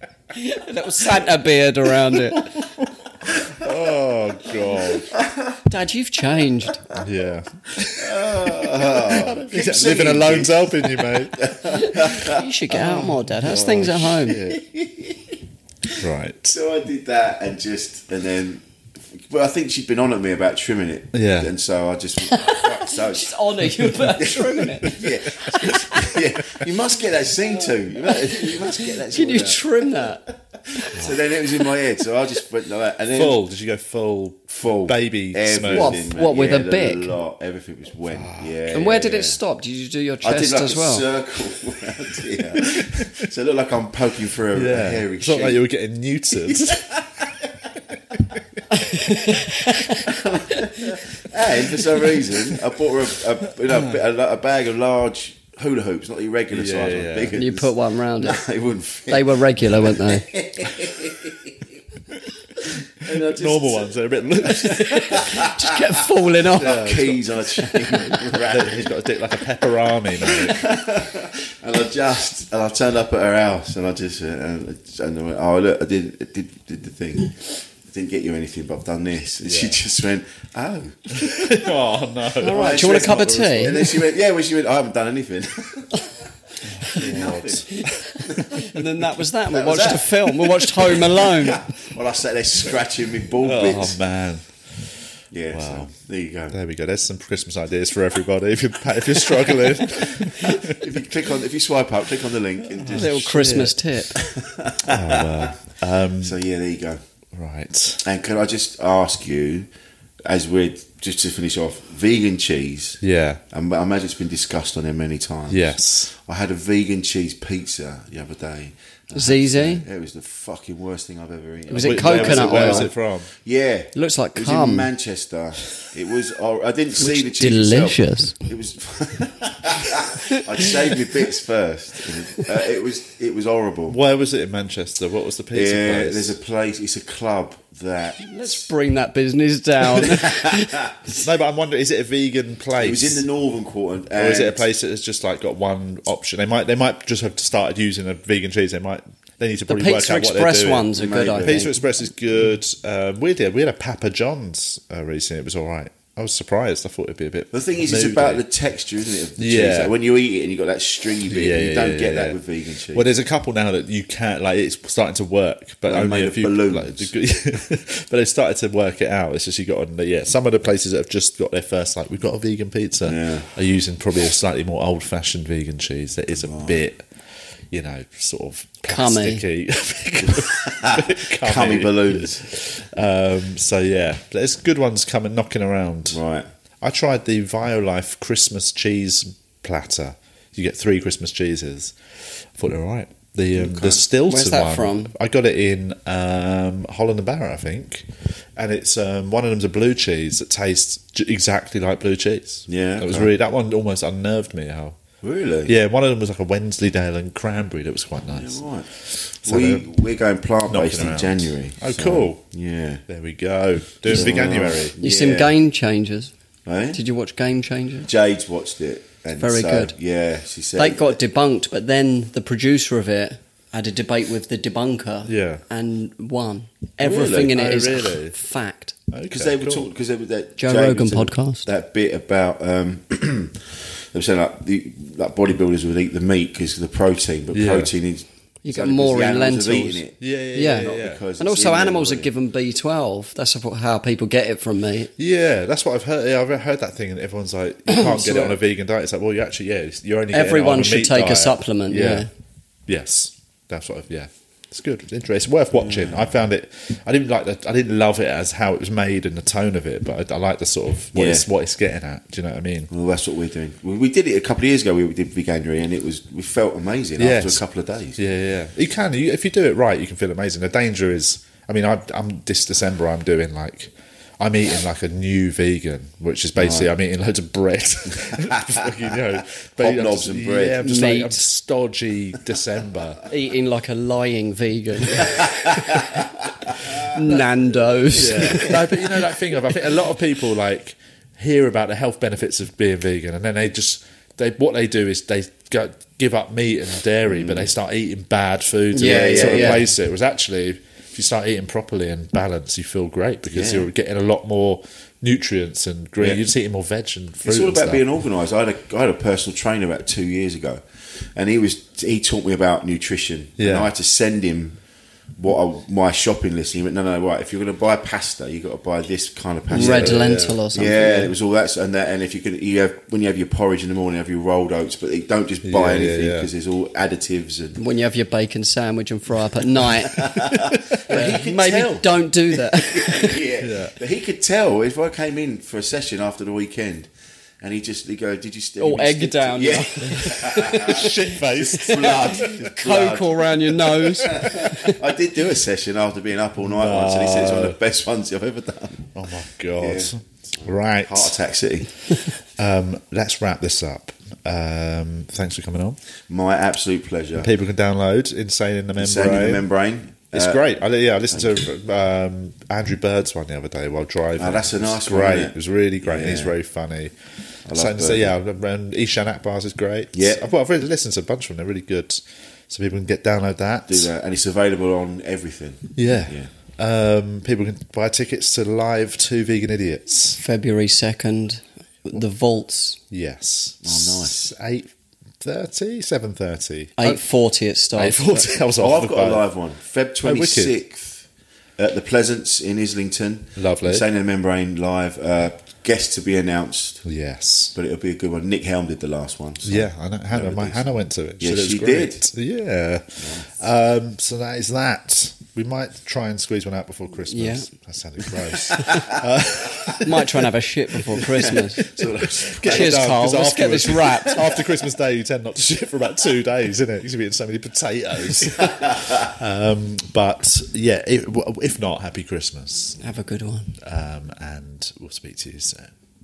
a little Santa beard around it. Oh god. Dad, you've changed. Yeah. Ah. Keep Living singing, alone's kid. helping you, mate. You should get Oh, out more, Dad. How's things at home? right. So I did that and just and then. But I think she'd been on at me about trimming it. Yeah. And so I just. Fuck, so She's honour you about trimming it. yeah. yeah. You must get that scene too. You must, you must get that. Can you sorted out. trim that? so then it was in my head. So I just went like that. And then Full. Did you go full? full Baby everything, smooth. What, mate. what, with a the bic? lot, everything was wet. Yeah. And where yeah, did yeah. it stop? Did you do your I did chest like as a well? circle round here, so it looked like I'm poking through a, a Yeah. hairy It's not like sheet. you were getting neutered. And for some reason, I bought her a, a, you know, a, a- a bag of large hula hoops, not the regular Yeah, size, yeah. but bigger. And you put one round No, it. it wouldn't fit. They were regular, weren't they? And I just- Normal ones. They're a bit loose. Just kept falling off. Keys on a chain, He's wrapped. got a dick like a pepperami, mate. and I just and I turned up at her house, and I just uh, and, and I went, oh look, I did I did did the thing. I didn't get you anything, but I've done this, and she Yeah. just went, oh. oh no. All right, do you And she want went, a cup of "Not the result." tea? And then she went, yeah, well, she went, I haven't done anything. Nothing. And then that was that. We That was watched a that. film. We watched Home Alone. well, I sat there scratching me ball Oh bits. man. Yeah, Wow. so there you go. There we go. There's some Christmas ideas for everybody. If you're if you're struggling, If you click on, if you swipe up, click on the link. And just, Little Christmas tip. so yeah, there you go. right? And can I just ask you, as we're just to finish off, vegan cheese. Yeah. I'm- I imagine it's been discussed on here many times. Yes. I had a vegan cheese pizza the other day. ZZ? It was the fucking worst thing I've ever eaten. Was it Wait, where was coconut it- Where was oil? it from? Yeah, It looks like it was cum. in Manchester. It was. hor- I didn't see the Looks cheese. itself. delicious. It was. I'd saved my bits first. Uh, it was. It was horrible. Where was it in Manchester? What was the pizza yeah, place? there's a place. It's a club that. Let's bring that business down. No, but I'm wondering, is it a vegan place? It was in the northern quarter. or is it a place that has just like got one option? They might they might just have started using a vegan cheese. They might They need to The probably work Pizza out what they're Express doing. ones are good, I Maybe. think. Pizza Express is good. Uh, we did. We had a Papa John's uh, recently. It was all right. I was surprised. I thought it'd be a bit. The thing is, moody. it's about the texture, isn't it? Of the Yeah. cheese. Like, when you eat it and you got that stringy bit, Yeah, you yeah, don't yeah, get yeah. that with vegan cheese. Well, there's a couple now that you can't like. It's starting to work, but They're only made a of few. balloons. Like, the good- but they started to work it out. It's just you got on. The, yeah, some of the places that have just got their first like we've got a vegan pizza Yeah. are using probably a slightly more old fashioned vegan cheese that is a bit, you know, sort of Cummy. plasticky, cummy, Cummy balloons. Um, so yeah, there's good ones coming knocking around. right. I tried the Violife Christmas cheese platter. You get three Christmas cheeses. I thought they were all right. The um, the Stilton Where's that one. from? I got it in um, Holland and Barrett, I think, and it's um, one of them's a blue cheese that tastes j- exactly like blue cheese. Yeah, that was okay. really that one almost unnerved me. How Really? yeah, one of them was like a Wensleydale and cranberry that was quite nice. Right. So we, they're we're going plant based knocking in around. January. Oh, cool. Yeah. There we go. Doing big January. You seen Game Changers? Eh? Did you watch Game Changers? Jade's watched it. And Very so, good. Yeah, she said. They got debunked, but then the producer of it had a debate with the debunker Yeah. and won. Everything in it Oh, is really? fact. because Okay, they were cool. talking because they were that Joe Jade was Rogan talking- podcast. that bit about um, they were saying like the like bodybuilders would eat the meat because of the protein, but Yeah. protein is You it's get only 'cause more the in animals have lentils. eaten it. Yeah, Yeah. yeah, yeah. Not yeah. because And it's also, in animals are there, given B12. That's how people get it from me. Yeah, that's what I've heard. Yeah, I've heard that thing, and everyone's like, "You can't get it on a vegan diet." It's like, well, you actually, yeah, it's- you're only. getting it on Everyone a should meat take a diet. supplement. Yeah. Yes, that's what. I've, yeah, it's good. It's interesting. It's worth watching. I found it. I didn't like the. I didn't love it as how it was made and the tone of it, but I, I like the sort of what, Yeah. it's, what it's getting at. Do you know what I mean? Well, that's what we're doing. We, we did it a couple of years ago. We did veganuary, and it was we felt amazing after Yes. a couple of days. Yeah, yeah. You can you, if you do it right, you can feel amazing. The danger is, I mean, I, I'm this December. I'm doing like. I'm eating like a new vegan, which is basically I'm eating loads of bread, Fucking, you know, but I'm Hobnobs just- and bread. Yeah, I'm just like I'm Meat. stodgy December. Eating like a lying vegan. Nando's. no, but you know that thing of I think a lot of people like hear about the health benefits of being vegan, and then they just they what they do is they go, give up meat and dairy, but they Mm. start eating bad foods. Yeah, and they yeah, sort of yeah. replace it. Whereas actually, if you start eating properly and balanced, you feel great because Yeah. you're getting a lot more nutrients and green. Yeah. You're just eating more veg and fruit. It's all and about stuff. being organised. I had a I had a personal trainer about two years ago, and he was he taught me about nutrition. And Yeah. I had to send him what I, my shopping list. And he went, no, no, right. If you're going to buy pasta, you got to buy this kind of pasta. Red lentil or something. Yeah, it was all that and that. And if you can, you have when you have your porridge in the morning, have your rolled oats, but you don't just buy Yeah, yeah, anything yeah. because there's all additives and. When you have your bacon sandwich and fry up at night. Yeah. can Maybe tell. don't do that. yeah. but he could tell if I came in for a session after the weekend, and he just he go, did you still All egg down, Yeah, shit faced. blood, just Coke blood. all round your nose. I did do a session after being up all night once, and he said it's one of the best ones I've ever done. Oh my god! Yeah. Right, Heart Attack City, um, let's wrap this up. Um, thanks for coming on. my absolute pleasure. People can download Insane in the Membrane. Insane in the membrane. It's Uh, great. I, li- yeah, I listened to um, Andrew Bird's one the other day while driving. Oh, that's a It was nice one, great. isn't it? It was really great. He's Yeah. very funny. love so, so, Bird. yeah, and Ishan Akbar's is great. Yeah. I've, well, I've really listened to a bunch of them. They're really good. So people can get download that. Do that, and it's available on everything. Yeah. Um, people can buy tickets to live two vegan idiots. February 2nd, The Vaults, Yes. Oh, nice. Eight thirty, seven thirty. 8.40 it I starts. thought I was Oh, off I've the got a boat. live one. Feb Oh, twenty wicked. sixth at the Pleasance in Islington. Lovely. Insane in the membrane live. Uh, guest to be announced, Yes. but it'll be a good one. Nick Helm did the last one. so- Yeah, I know. Hannah, Very my decent. Hannah went to it. Yes, said it was she great. Yeah. Um, so that is that. We might try and squeeze one out before Christmas. Yeah. That sounded gross. Might try and have a shit before Christmas. So that's- Get it Cheers, done, Carl. 'cause Let's get afterwards- this wrapped. After Christmas Day, you tend not to shit for about two days, isn't it? Because you're eating so many potatoes. um, but yeah, if, if not, happy Christmas. Have a good one. Um, and we'll speak to you soon.